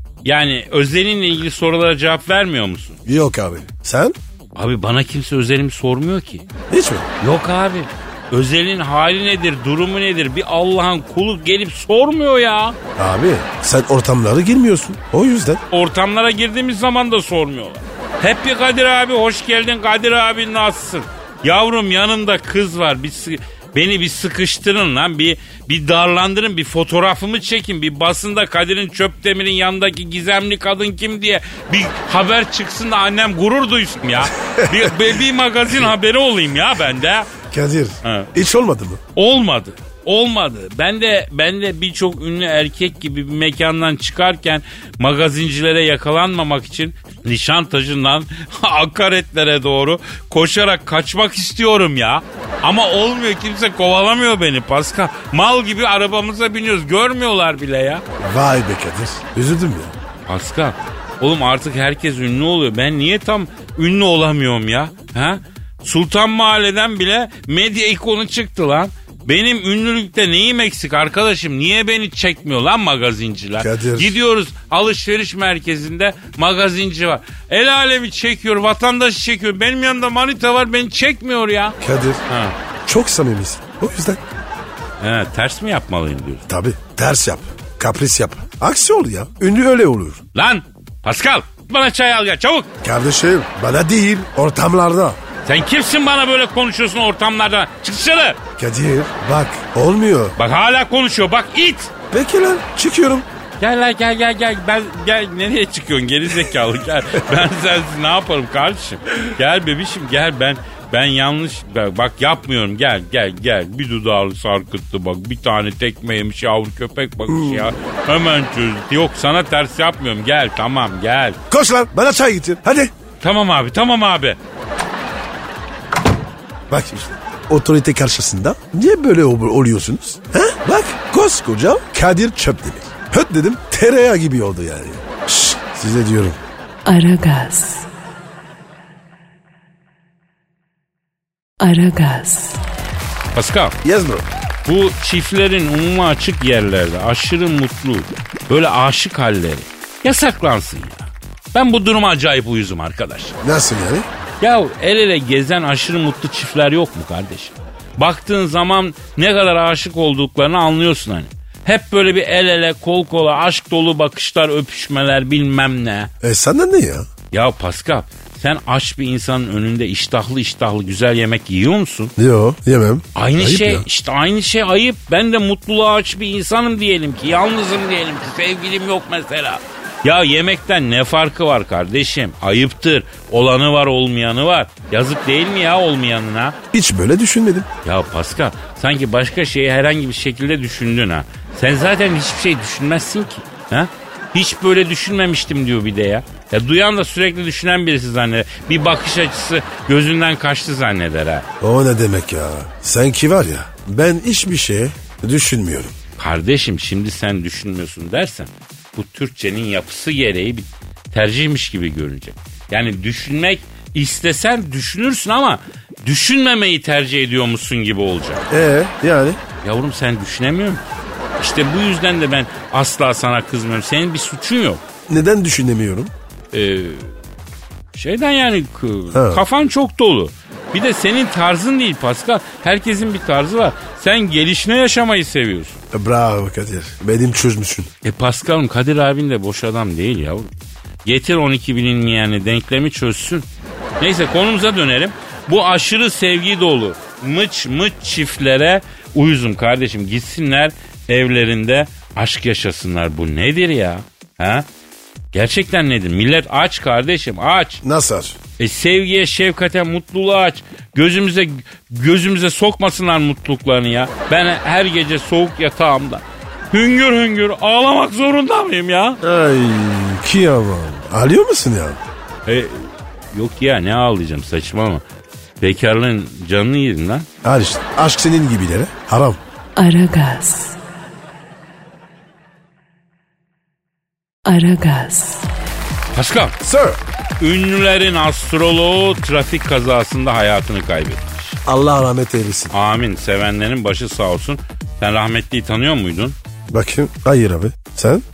yani özelinle ilgili sorulara cevap vermiyor musun? Yok abi. Sen? Abi bana kimse özelimi sormuyor ki. Hiç mi? Yok abi. Özelin hali nedir, durumu nedir? Bir Allah'ın kulu gelip sormuyor ya. Abi sen ortamlara girmiyorsun. O yüzden. Ortamlara girdiğimiz zaman da sormuyorlar. Hep bir Kadir abi hoş geldin Kadir abi nasılsın? Yavrum yanımda kız var. Bir sı- beni bir sıkıştırın lan. Bir bir darlandırın. Bir fotoğrafımı çekin. Bir basında Kadir'in Çöptemir'in yanındaki gizemli kadın kim diye bir haber çıksın da annem gurur duysun ya. bir, bir, bir magazin haberi olayım ya bende. Kadir Ha. hiç olmadı mı? Olmadı. Olmadı. Ben de ben de birçok ünlü erkek gibi bir mekandan çıkarken magazincilere yakalanmamak için Nişantaşı'ndan akaretlere doğru koşarak kaçmak istiyorum ya. Ama olmuyor kimse kovalamıyor beni Pascal. Mal gibi arabamıza biniyoruz görmüyorlar bile ya. Vay be Kadir. Üzüldüm ya. Pascal. Oğlum artık herkes ünlü oluyor. Ben niye tam ünlü olamıyorum ya? Ha? Sultan Mahalle'den bile medya ikonu çıktı lan. Benim ünlülükte neyim eksik arkadaşım? Niye beni çekmiyor lan magazinciler? Kadir. Gidiyoruz alışveriş merkezinde magazinci var. El alemi çekiyor, vatandaşı çekiyor. Benim yanımda manita var beni çekmiyor ya. Kadir. Ha, Çok samimisin. O yüzden. he, ters mi yapmalıyım diyorsun? Tabi. Ters yap. Kapris yap. Aksi ol ya. Ünlü öyle olur. Lan Pascal bana çay al ya çabuk. Kardeşim bana değil ortamlarda. Sen kimsin bana böyle konuşuyorsun ortamlarda? Çık dışarı. Kadir bak olmuyor. Bak hala konuşuyor bak it. Peki lan çıkıyorum. Gel lan gel gel gel. Ben gel nereye çıkıyorsun geri zekalı gel. ben sensiz ne yaparım kardeşim? Gel bebişim gel ben ben yanlış bak, bak yapmıyorum gel gel gel bir dudağını sarkıttı bak bir tane tekme yemiş yavru köpek bakışı ya hemen çözdü yok sana ters yapmıyorum gel tamam gel Koş lan bana çay getir hadi. tamam abi tamam abi Bak işte otorite karşısında niye böyle ol- oluyorsunuz? He? Bak koskoca Kadir Çöpdemir. Höt dedim tereyağı gibi oldu yani. Şşş, size diyorum. Aragaz. Aragaz. Pascal Yes bro. Bu çiftlerin umuma açık yerlerde aşırı mutlu, böyle aşık halleri yasaklansın ya. Ben bu duruma acayip uyuzum arkadaş. Nasıl yani? Ya el ele gezen aşırı mutlu çiftler yok mu kardeşim? Baktığın zaman ne kadar aşık olduklarını anlıyorsun hani. Hep böyle bir el ele kol kola aşk dolu bakışlar öpüşmeler bilmem ne. E senden ne ya? Ya Pascal sen aç bir insanın önünde iştahlı iştahlı güzel yemek yiyor musun? Yo yemem. Aynı Ayıp şey ya. işte aynı şey ayıp. Ben de mutluluğa aç bir insanım diyelim ki. Yalnızım diyelim ki. Sevgilim yok mesela. Ya yemekten ne farkı var kardeşim? Ayıptır. Olanı var olmayanı var. Yazık değil mi ya olmayanına? Hiç böyle düşünmedim. Ya Pascal sanki başka şeyi herhangi bir şekilde düşündün ha. Sen zaten hiçbir şey düşünmezsin ki. Ha? Hiç böyle düşünmemiştim diyor bir de ya. Ya duyan da sürekli düşünen birisi zanneder. Bir bakış açısı gözünden kaçtı zanneder ha. O ne demek ya? Sen ki var ya ben hiçbir şey düşünmüyorum. Kardeşim şimdi sen düşünmüyorsun dersen bu Türkçenin yapısı gereği bir tercihmiş gibi görünecek. Yani düşünmek istesen düşünürsün ama düşünmemeyi tercih ediyor musun gibi olacak. E yani? Yavrum sen düşünemiyor musun? İşte bu yüzden de ben asla sana kızmıyorum. Senin bir suçun yok. Neden düşünemiyorum? Ee, şeyden yani k- Ha. kafan çok dolu. Bir de senin tarzın değil Pascal. Herkesin bir tarzı var. Sen gelişine yaşamayı seviyorsun. E, Bravo Kadir. Benim çözmüşsün. E Pascal'ım Kadir abin de boş adam değil yavrum. Getir 12 bilinmeyeni denklemi çözsün. Neyse konumuza dönelim. Bu aşırı sevgi dolu mıç mıç çiftlere uyuzum kardeşim. Gitsinler evlerinde aşk yaşasınlar. Bu nedir ya? Ha? Gerçekten nedir? Millet aç kardeşim aç. Nasar. E sevgiye, şefkate, mutluluğa aç. Gözümüze gözümüze sokmasınlar mutluluklarını ya. Ben her gece soğuk yatağımda hüngür hüngür ağlamak zorunda mıyım ya? Ay kıyamam. Alıyor musun ya? E, yok ya ne ağlayacağım saçmalama. Bekarlığın canını yedin lan. Al işte. Aşk senin gibilere. Haram. Aragaz. Aragaz. Pascal, Sir. ünlülerin astroloğu trafik kazasında hayatını kaybetmiş. Allah rahmet eylesin. Amin, sevenlerin başı sağ olsun. Sen rahmetliyi tanıyor muydun? Bakayım. Hayır abi. Sen?